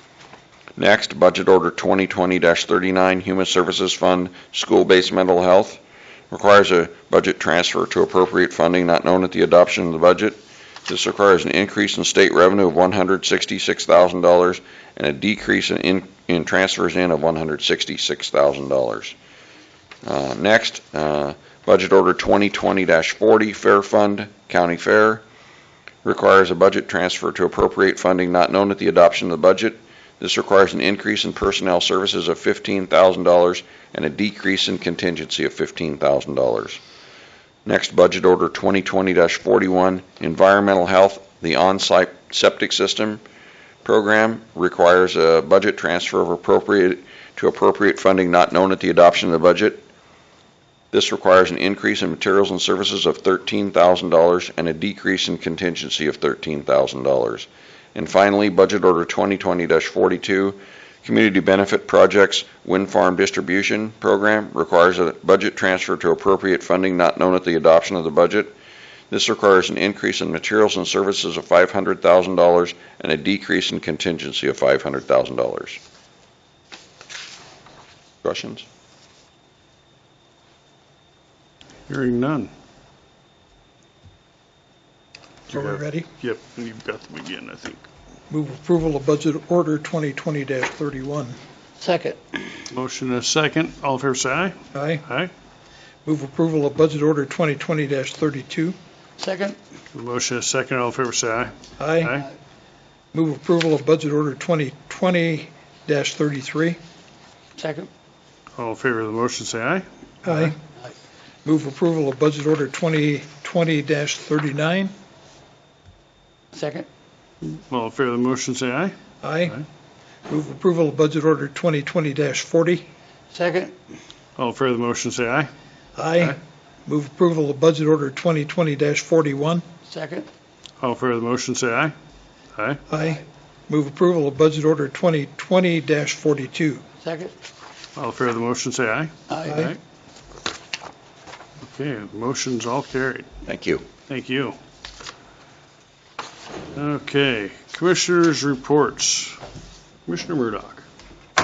Next, Budget Order 2020-39, Human Services Fund, School-Based Mental Health, requires a budget transfer to appropriate funding not known at the adoption of the budget. This requires an increase in state revenue of $166,000 and a decrease in- in, in transfers in of $166,000. Uh, Next, uh, Budget Order 2020-40, Fair Fund, County Fair, requires a budget transfer to appropriate funding not known at the adoption of the budget. This requires an increase in personnel services of $15,000 and a decrease in contingency of $15,000. Next, Budget Order 2020-41, Environmental Health, the on-site septic system program requires a budget transfer of appropriate, to appropriate funding not known at the adoption of the budget. This requires an increase in materials and services of $13,000 and a decrease in contingency of $13,000. And finally, Budget Order 2020-42, Community Benefit Projects Wind Farm Distribution Program requires a budget transfer to appropriate funding not known at the adoption of the budget. This requires an increase in materials and services of $500,000 and a decrease in contingency of $500,000. Questions? Hearing none. So we're ready? Yep, you've got the begin, I think. Move approval of budget order 2020-31. Second. Motion and a second. All in favor, say aye. Aye. Aye. Move approval of budget order 2020-32. Second. Motion and a second. All in favor, say aye. Aye. Move approval of budget order 2020-33. Second. All in favor of the motion, say aye. Aye. Aye. Move approval of budget order 2020-39. Second. All in favor of the motion, say aye. Aye. Aye. Move approval of budget order 2020-40. Second. All in favor of the motion, say aye. Aye. Move approval of budget order 2020-41. Second. All in favor of the motion, say aye. Aye. Aye. Move approval of budget order 2020-42. Second. All in favor of the motion, say aye. Aye. Okay, motion's all carried. Thank you. Thank you. Okay, commissioners' reports. Commissioner Murdoch.